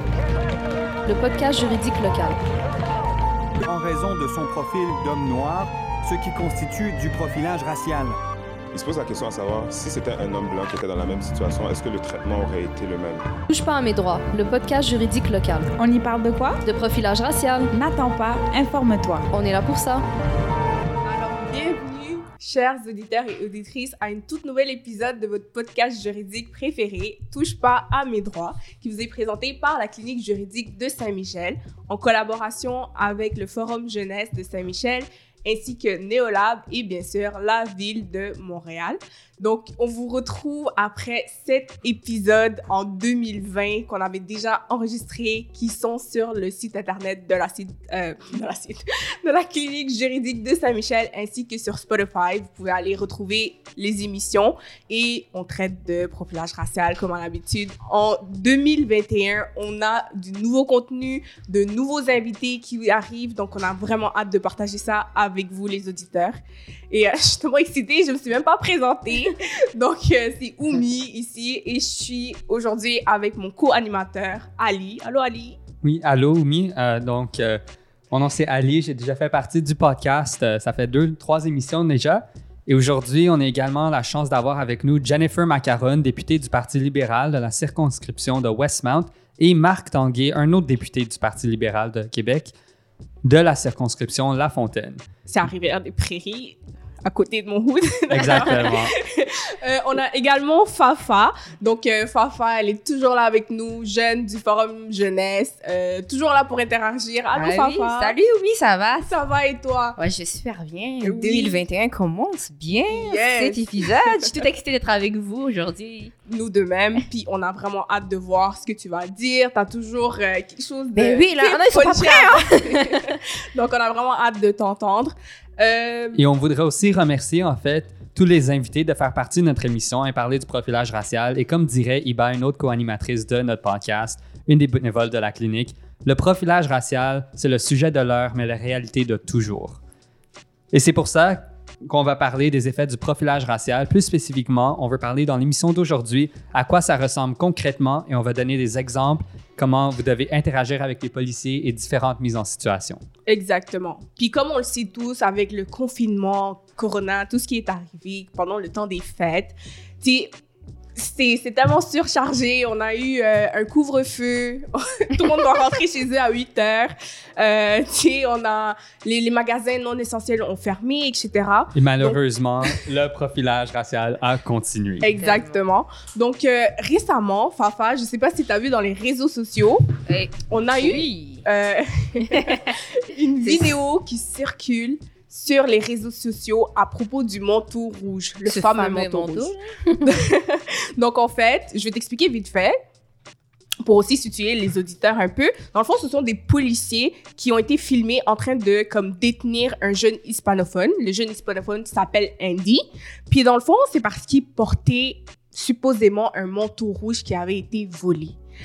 Le podcast juridique local. en raison de son profil d'homme noir, ce qui constitue du profilage racial. Il se pose la question à savoir si c'était un homme blanc qui était dans la même situation, est-ce que le traitement aurait été le même? Touche pas à mes droits. Le podcast juridique local. On y parle de quoi? De profilage racial. N'attends pas, informe-toi. On est là pour ça. Chers auditeurs et auditrices, à un tout nouvel épisode de votre podcast juridique préféré, Touche pas à mes droits, qui vous est présenté par la clinique juridique de Saint-Michel, en collaboration avec le Forum jeunesse de Saint-Michel, ainsi que Néolab et bien sûr la ville de Montréal. Donc, on vous retrouve après sept épisodes en 2020 qu'on avait déjà enregistrés, qui sont sur le site internet de la, site, euh, de la, site, de la clinique juridique de Saint-Michel, ainsi que sur Spotify. Vous pouvez aller retrouver les émissions et on traite de profilage racial comme à l'habitude. En 2021, on a du nouveau contenu, de nouveaux invités qui arrivent, donc on a vraiment hâte de partager ça avec vous, les auditeurs. Et euh, je suis tellement excitée, je me suis même pas présentée. Donc, euh, c'est Oumi ici et je suis aujourd'hui avec mon co-animateur Ali. Allô Ali? Oui, allô, Oumi. Euh, donc, euh, mon nom c'est Ali. J'ai déjà fait partie du podcast. Ça fait deux, trois émissions déjà. Et aujourd'hui, on a également la chance d'avoir avec nous Jennifer Macaron, députée du Parti libéral de la circonscription de Westmount, et Marc Tanguay, un autre député du Parti libéral de Québec, de la circonscription La Fontaine. C'est arrivé à des prairies à côté de mon hood. Exactement. Euh, on a également Fafa. Donc, euh, Fafa, elle est toujours là avec nous, jeune du Forum Jeunesse, euh, toujours là pour interagir. Allô, Ah oui, Fafa? Salut, oui, ça va? Ça va et toi? Ouais, je super bien. Oui. 2021 commence bien Yes. cet épisode. Je suis toute excitée d'être avec vous aujourd'hui. Nous de même. Puis, on a vraiment hâte de voir ce que tu vas dire. T'as toujours euh, quelque chose de... Ben oui, là, tu pas punché à dire. Donc, on a vraiment hâte de t'entendre. Euh, Et on voudrait aussi remercier, en fait, tous les invités de faire partie de notre émission et parler du profilage racial. Et comme dirait Iba, une autre co-animatrice de notre podcast, une des bénévoles de la clinique, le profilage racial, c'est le sujet de l'heure, mais la réalité de toujours. Et c'est pour ça qu'on va parler des effets du profilage racial. Plus spécifiquement, on veut parler dans l'émission d'aujourd'hui à quoi ça ressemble concrètement et on va donner des exemples comment vous devez interagir avec les policiers et différentes mises en situation. Exactement. Puis comme on le sait tous, avec le confinement, Corona, tout ce qui est arrivé pendant le temps des fêtes, c'est c'est tellement surchargé. On a eu euh, un couvre-feu. tout le monde doit rentrer chez eux à 8 heures. Euh, tu sais, on a... Les, les magasins non essentiels ont fermé, etc. Et malheureusement, le profilage racial a continué. Exactement. Donc, euh, récemment, Fafa, je sais pas si tu as vu dans les réseaux sociaux, Hey, on a eu oui. euh, une vidéo qui circule sur les réseaux sociaux à propos du manteau rouge, le Ce fameux, fameux manteau, manteau, rouge. Donc en fait, je vais t'expliquer vite fait pour aussi situer les auditeurs un peu. Dans le fond, ce sont des policiers qui ont été filmés en train de comme détenir un jeune hispanophone. Le jeune hispanophone s'appelle Andy. Puis dans le fond, c'est parce qu'il portait supposément un manteau rouge qui avait été volé.